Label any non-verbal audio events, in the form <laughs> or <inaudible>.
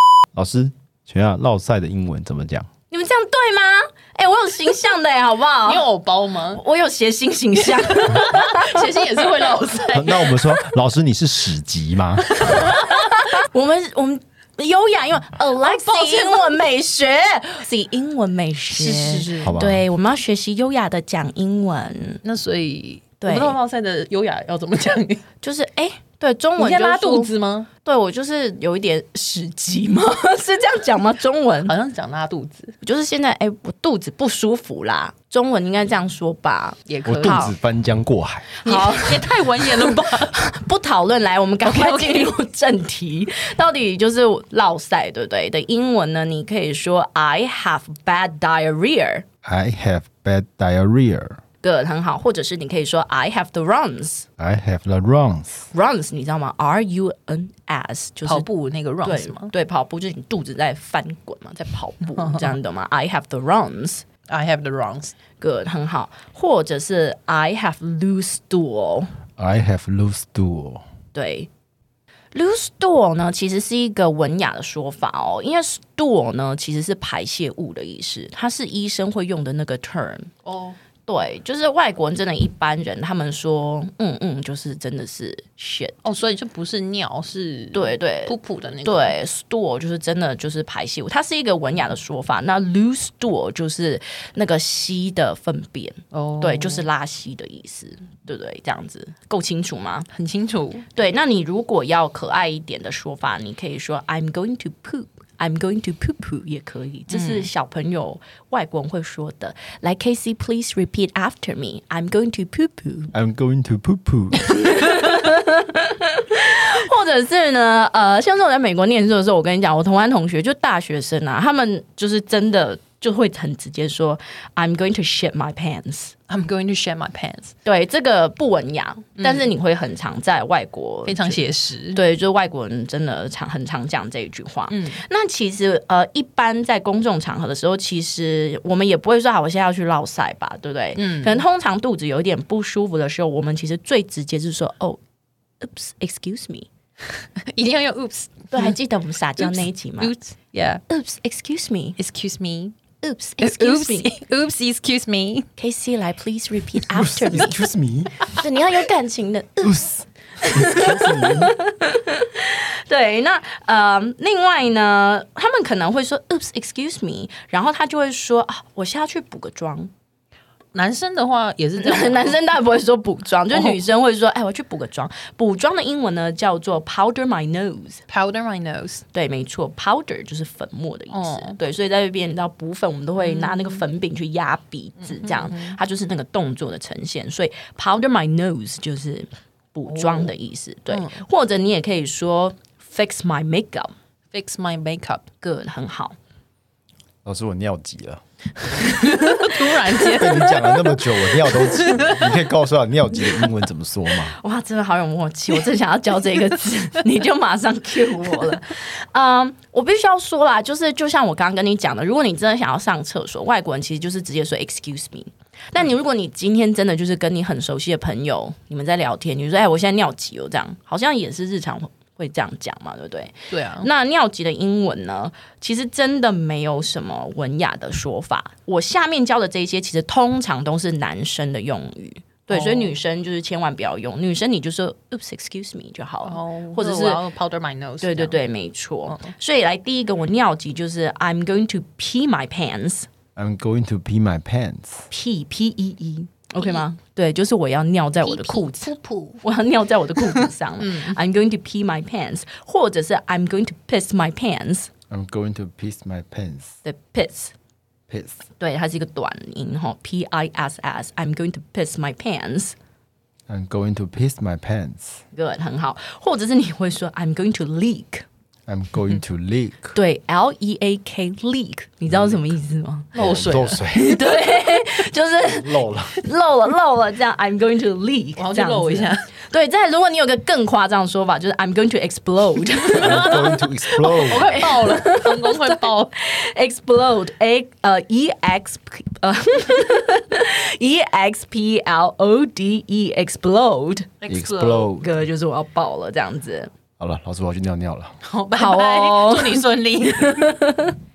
老师，请问落塞的英文怎么讲？你们这样对吗？哎、我有形象的哎，好不好？你有偶包吗？我有谐星形 <laughs> 象。写信也是会绕散。那我们说，老师你是史籍吗？我们我们优雅用 Alexi 英文美学，C 哦英文美学是是是好。吧，，对，我们要学习优雅的讲英文，那所以，对我不知道绕散的优雅要怎么讲。 <laughs> 你就是哎、对中文在就是拉说肚，子吗？对我就是有一点屎急吗？ <laughs> 是这样讲吗？中文好像是讲拉肚子就是现在哎、我肚子不舒服啦，中文应该这样说吧。也可我以肚。子翻江过海。好，也太文言了吧？ <laughs> 不讨论，来，我们赶快 OK，OK 进入正题。到底就是落塞，对不对？的英文呢，你可以说 I have bad diarrhea。 I have bad diarrhea. 个很好，或者是你可以说 I have the runs。 I have the runs. runs 你知道吗？R U N S 就是跑步那个 run 对是吗对，跑步就是你肚子在翻滚嘛，在跑 <laughs> 步，这样你懂吗？I have the runs。 ？I have the runs。 good 很好，或者是 I have loose stool， I have loose stool. 对，loose stool 呢其实是一个文雅的说法哦，因为 stool 呢其实是排泄物的意思，它是医生会用的那个 term，哦，对，就是外国人真的一般人他们说，嗯嗯，就是真的是 shit，哦，所以就不是尿，是对对噗噗的那个。，对，stool 就是真的就是排泄物，它是一个文雅的说法。那 loose stool 就是那个稀的粪便，哦，对，就是拉稀的意思，对不对？这样子够清楚吗？很清楚。对，那你如果要可爱一点的说法，你可以说 I'm going to poop。I'm going to poo poo 也可以，这是小朋友、外国人会说的。来，Casey, please repeat after me. I'm going to poo poo。 I'm going to poo <laughs> poo. 或者是呢，呃，像是我在美国念书的时候，我跟你讲，我同班同学就大学生啊，他们就是真的就会很直接说 I'm going to shit my pants。 I'm going to share my pants，对，这个不文雅，但是你会很常在外国非常写实。对，就是外国人真的常很常讲这一句话。嗯，那其实呃，一般在公众场合的时候，其实我们也不会说好，啊我现在要去落塞吧，对不对？嗯，可能通常肚子有一点不舒服的时候，我们其实最直接是说哦，Oops，excuse me。一定要用 oops 对，还记得我们撒娇那一集吗 <laughs> oops yeah ？Oops，excuse me。 excuse me Oops，excuse me。 <laughs> oops excuse me K C 来，please repeat after me。 Excuse me. <laughs> 对，你要有感情的。 <laughs> 对，那呃，另外呢，他们可能会说 “Oops, excuse me”，然后他就会说啊，我现在要去补个妆。 <laughs> 男生的话也是这 <laughs> 样，男生当然不会说补妆，就是女生会说，哎，我去补个妆。补妆的英文呢叫做 powder my nose。 powder my nose 对，没错，powder 就是粉末的意思。哦对，所以在这边你知道补粉，我们都会拿那个粉饼去压鼻子，这样、它就是那个动作的呈现。所以 powder my nose 就是补妆的意思。对，或者你也可以说 fix my makeup。 fix my makeup， <laughs> good 很好，老师，我尿急了。哎突然 <laughs> 间被你讲了那么久，我尿都急。 <laughs> 你可以告诉我尿急的英文怎么说吗？哇，真的好有默契，我正想要教这个字， <laughs> 你就马上 cue 我了。嗯、我必须要说啦，就是就像我刚刚跟你讲的，如果你真的想要上厕所，外国人其实就是直接说 excuse me。但你如果你今天真的就是跟你很熟悉的朋友，你们在聊天，你就说哎，我现在尿急了，这样好像也是日常会这样讲嘛，对不对？对啊，那尿急的英文呢，其实真的没有什么文雅的说法。我下面教的这些，其实通常都是男生的用语。对，哦所以女生就是千万不要用，女生你就说 “oops, excuse me” 就好了，哦，或者是我要 powder my nose，对对这对，样，嗯没错。所以来第一个，我尿急就是 “I'm going to pee my pants”， I'm going to pee my pants. p p e e OK 吗？对，就是我要尿在我的裤子，噗噗，嗯我要尿在我的裤子 <laughs> 上。I'm going to pee my pants，或者 piss 对，它是一个短音哈，P I S S。I'm going to piss my pants。 I'm going to piss my pants. Good，很好。或者是你会说 I'm going to leak， I'm going to leak. 对，L E A K leak，你知道是什么意思吗？<laughs> 漏水漏 <laughs> 了，水对，就是漏了。漏了漏了这样，I'm going to leak，我要这去样漏子一下。对，再如果你有个更夸张的说法，就是 I'm going to <laughs> explode，explode I'm going to explode. 快爆 <laughs> 了，膀胱快爆。 a 呃 e x P- 呃 <laughs> e x p l o d e explode， Explode. 哥就是我要爆了这样子。好了，老师，我要去尿尿了。好，拜好哦拜，祝你顺利。